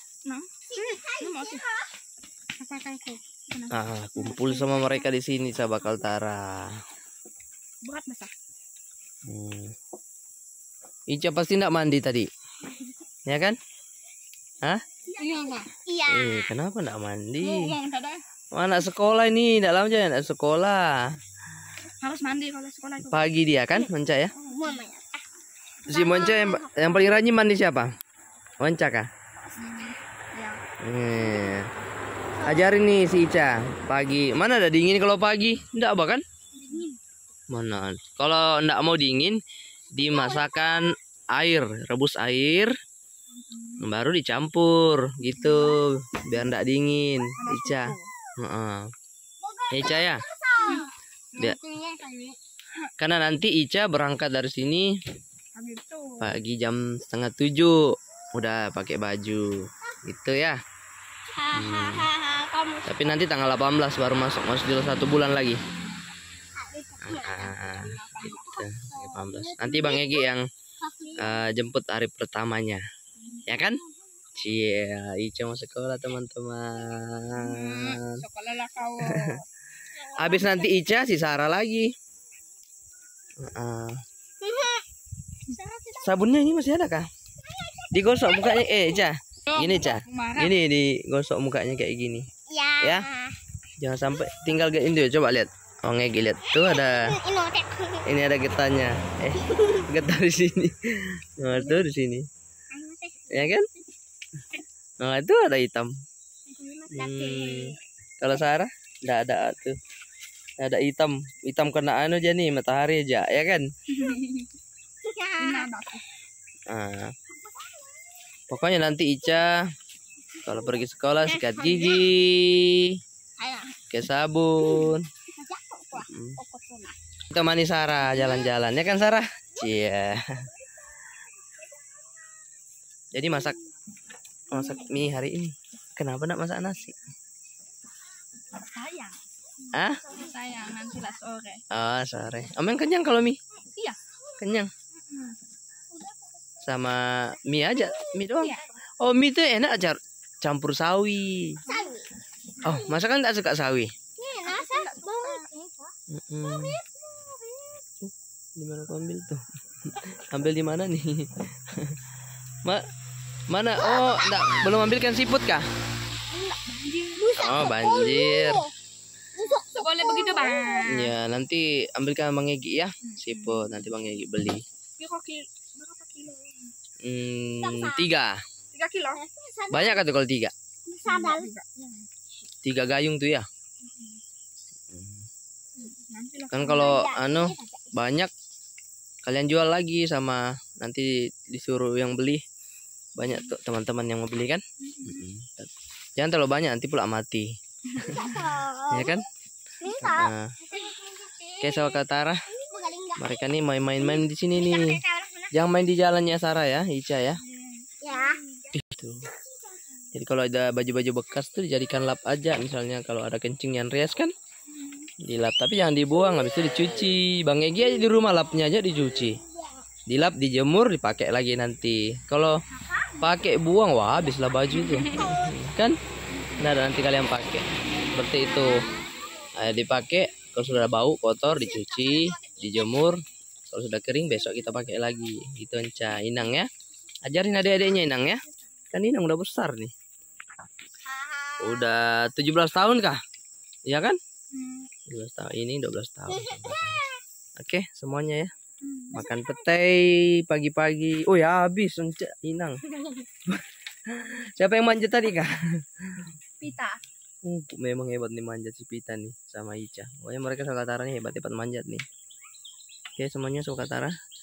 Nah. Kenapa? Ah, kumpul sama mereka di sini sahabat Kaltara. Berat masa? Hmm. Ica pasti nggak mandi tadi, ya kan? Iya, Pak. Iya. Eh, kenapa Mau mandi? uang ada. Anak sekolah ini, nggak lama aja anak sekolah. Harus mandi kalau sekolah itu. Pagi dia kan, Monca ya? Mama ya. Si Monca yang, yang paling rajin mandi siapa? Monca kah? Ya. Hmm. Ajarin nih si Ica pagi. Mana ada dingin kalau pagi? Enggak apa kan? Mana? Kalau enggak mau dingin, dimasakkan air, rebus air, baru dicampur gitu, biar enggak dingin. Ica, Heeh. Ica ya. Dia, karena nanti Ica berangkat dari sini pagi jam setengah tujuh, udah pakai baju, gitu ya. Kamu Tapi nanti tanggal 18 baru masuk masuk dulu satu bulan lagi. Ah, gitu, 18. Nanti Bang Egi yang eh, jemput hari pertamanya. Ya kan? Cia, Ica mau sekolah teman-teman. Sekolah lah kau. Habis nanti Ica si Sarah lagi. Ah. Sabunnya ini masih ada kah? Digosok mukanya eh Ica. Gini Ica. Ini digosok mukanya kayak gini. ya. Ya. Jangan sampai tinggal ke Indo coba lihat. Oh ngegi lihat tuh ada Ini ada getahnya. Eh getah di sini. Nah tuh di sini. Ya kan? Nah itu ada hitam. Hmm. Kalau Sarah enggak ada tuh. Nggak ada hitam. Hitam kena anu aja nih matahari aja ya kan? Ini ada aku. Ah. Pokoknya nanti Ica kalau pergi sekolah sikat gigi, pakai sabun. Hmm. Kita mani Sarah jalan-jalan ya kan Sarah? Iya. Jadi masak masak mie hari ini. Kenapa nak masak nasi? Sayang. Ah? Sayang nanti lah sore. Oh, sore. Emang kenyang kalau mie? Iya. Kenyang. Sama mie aja, mie doang. Iya. Oh, mie itu enak aja campur sawi. Sawi. Oh, masa kan tak suka sawi? Ini nasa. Mm-mm. Di mana kau ambil tuh? ambil di mana nih? Ma mana? Oh, enggak, belum ambilkan siput kah? Oh, banjir. Boleh begitu bang. Ya, nanti ambilkan Bang Egi ya. Siput nanti Bang Egi beli. Berapa kilo? Hmm, tiga. Tiga kilo. Banyak kan tuh kalau tiga? Tiga gayung tuh ya. Kan kalau anu banyak kalian jual lagi sama nanti disuruh yang beli banyak tuh teman-teman yang mau beli kan Mm-mm. jangan terlalu banyak nanti pula mati ya kan Nah. Oke, Sulkatara. Magaling nggak? Mereka nih main-main-main di sini nih. Jangan main di jalannya Sarah ya, Ica ya. Ya. Itu. Jadi kalau ada baju-baju bekas tuh dijadikan lap aja. Misalnya kalau ada kencing yang rias kan dilap tapi jangan dibuang habis itu dicuci. Bang Egi aja di rumah lapnya aja dicuci. Dilap, dijemur, dipakai lagi nanti. Kalau pakai buang wah habislah baju itu. Kan? Nah, nanti kalian pakai. Seperti itu. Nah, dipakai kalau sudah bau kotor dicuci, dijemur. Kalau sudah kering besok kita pakai lagi. Gitu Enca. Inang ya. Ajarin adik-adiknya Inang ya. Kan Inang udah besar nih. Udah 17 tahun kah? Iya kan? 12 tahun ini 12 tahun. Oke, semuanya ya. Makan petai pagi-pagi. Oh ya habis Enca, Inang. Siapa yang manjat tadi kah? Pita. Uh, memang hebat nih manjat si Pita nih sama Ica. Pokoknya mereka Sulkatara nih hebat-hebat manjat nih. Oke semuanya Sulkatara.